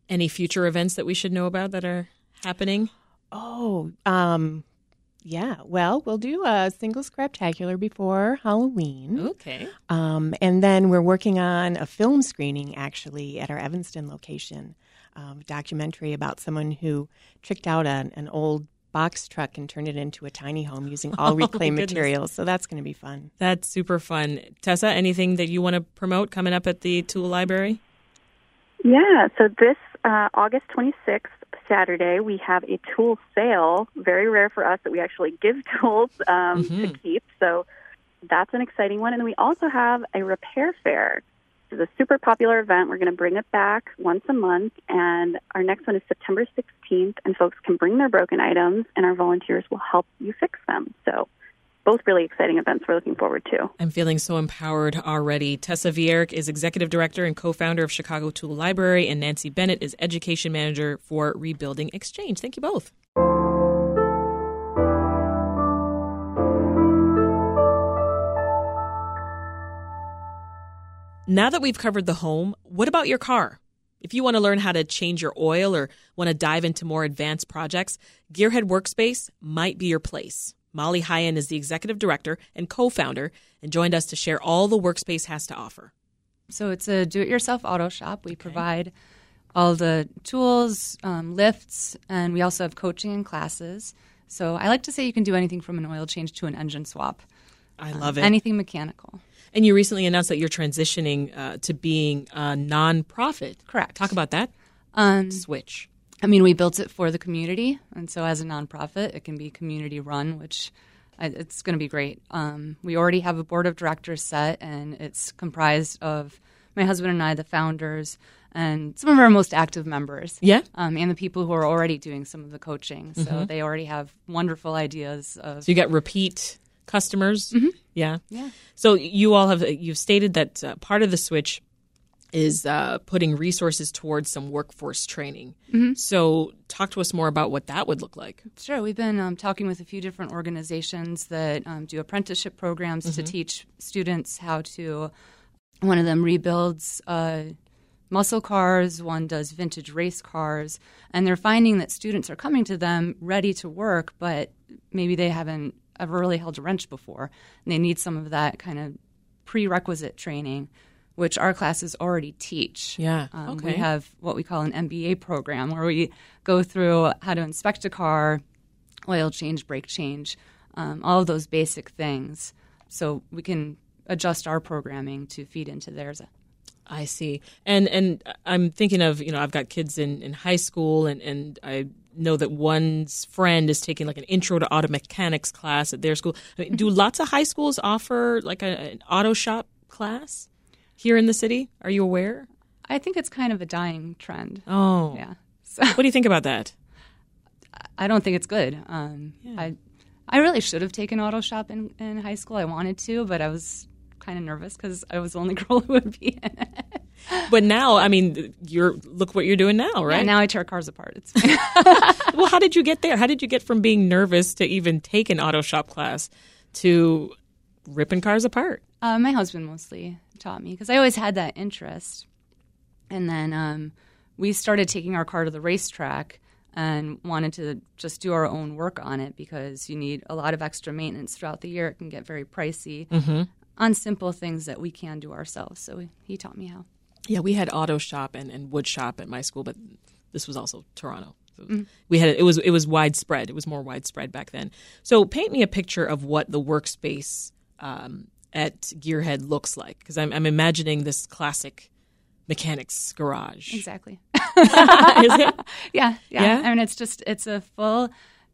Any future events that we should know about that are happening? Oh, um, yeah. Well, we'll do a single scraptacular before Halloween. Okay. Um, and then we're working on a film screening actually at our Evanston location. Um, documentary about someone who tricked out an, an old box truck and turned it into a tiny home using all reclaimed oh, materials. So that's going to be fun. That's super fun. Tessa, anything that you want to promote coming up at the Tool Library? Yeah, so this uh, August 26th, Saturday, we have a tool sale. Very rare for us that we actually give tools um, mm-hmm. to keep. So that's an exciting one. And we also have a repair fair is a super popular event. We're going to bring it back once a month, and our next one is September 16th. And folks can bring their broken items, and our volunteers will help you fix them. So, both really exciting events we're looking forward to. I'm feeling so empowered already. Tessa Vierk is executive director and co founder of Chicago Tool Library, and Nancy Bennett is education manager for Rebuilding Exchange. Thank you both. Now that we've covered the home, what about your car? If you want to learn how to change your oil or want to dive into more advanced projects, Gearhead Workspace might be your place. Molly Heyen is the executive director and co founder and joined us to share all the Workspace has to offer. So it's a do it yourself auto shop. We okay. provide all the tools, um, lifts, and we also have coaching and classes. So I like to say you can do anything from an oil change to an engine swap. I love um, it. Anything mechanical. And you recently announced that you're transitioning uh, to being a nonprofit. Correct. Talk about that. Um, Switch. I mean, we built it for the community, and so as a nonprofit, it can be community run, which it's going to be great. Um, we already have a board of directors set, and it's comprised of my husband and I, the founders, and some of our most active members. Yeah. Um, and the people who are already doing some of the coaching. So they already have wonderful ideas of So you got repeat customers. Yeah. Yeah. So you all have you've stated that uh, part of the switch is uh, putting resources towards some workforce training. So talk to us more about what that would look like. Sure. We've been um, talking with a few different organizations that um, do apprenticeship programs to teach students how to. One of them rebuilds uh, muscle cars, one does vintage race cars, and they're finding that students are coming to them ready to work, but maybe they haven't ever really held a wrench before. And they need some of that kind of prerequisite training, which our classes already teach. Yeah. Um, okay. We have what we call an MBA program where we go through how to inspect a car, oil change, brake change, um, all of those basic things. So we can adjust our programming to feed into theirs. I see. And and I'm thinking of, you know, I've got kids in, in high school and, and I know that one's friend is taking like an intro to auto mechanics class at their school. I mean, do lots of high schools offer like a, an auto shop class here in the city? Are you aware? I think it's kind of a dying trend. Oh. Yeah. So What do you think about that? I don't think it's good. Um, I I really should have taken auto shop in, in high school. I wanted to, but I was kind of nervous because I was the only girl who would be in it. But now, I mean, you're look what you're doing now, right? And now I tear cars apart. It's well, how did you get there? How did you get from being nervous to even take an auto shop class to ripping cars apart? Uh, my husband mostly taught me because I always had that interest. And then um, we started taking our car to the racetrack and wanted to just do our own work on it because you need a lot of extra maintenance throughout the year. It can get very pricey on simple things that we can do ourselves. So he taught me how. Yeah, we had auto shop and, and wood shop at my school, but this was also Toronto. So We had it was it was widespread. It was more widespread back then. So paint me a picture of what the workspace um, at Gearhead looks like, because I'm, I'm imagining this classic mechanics garage. Exactly. Is it? Yeah, yeah. Yeah? I mean, it's just it's a full.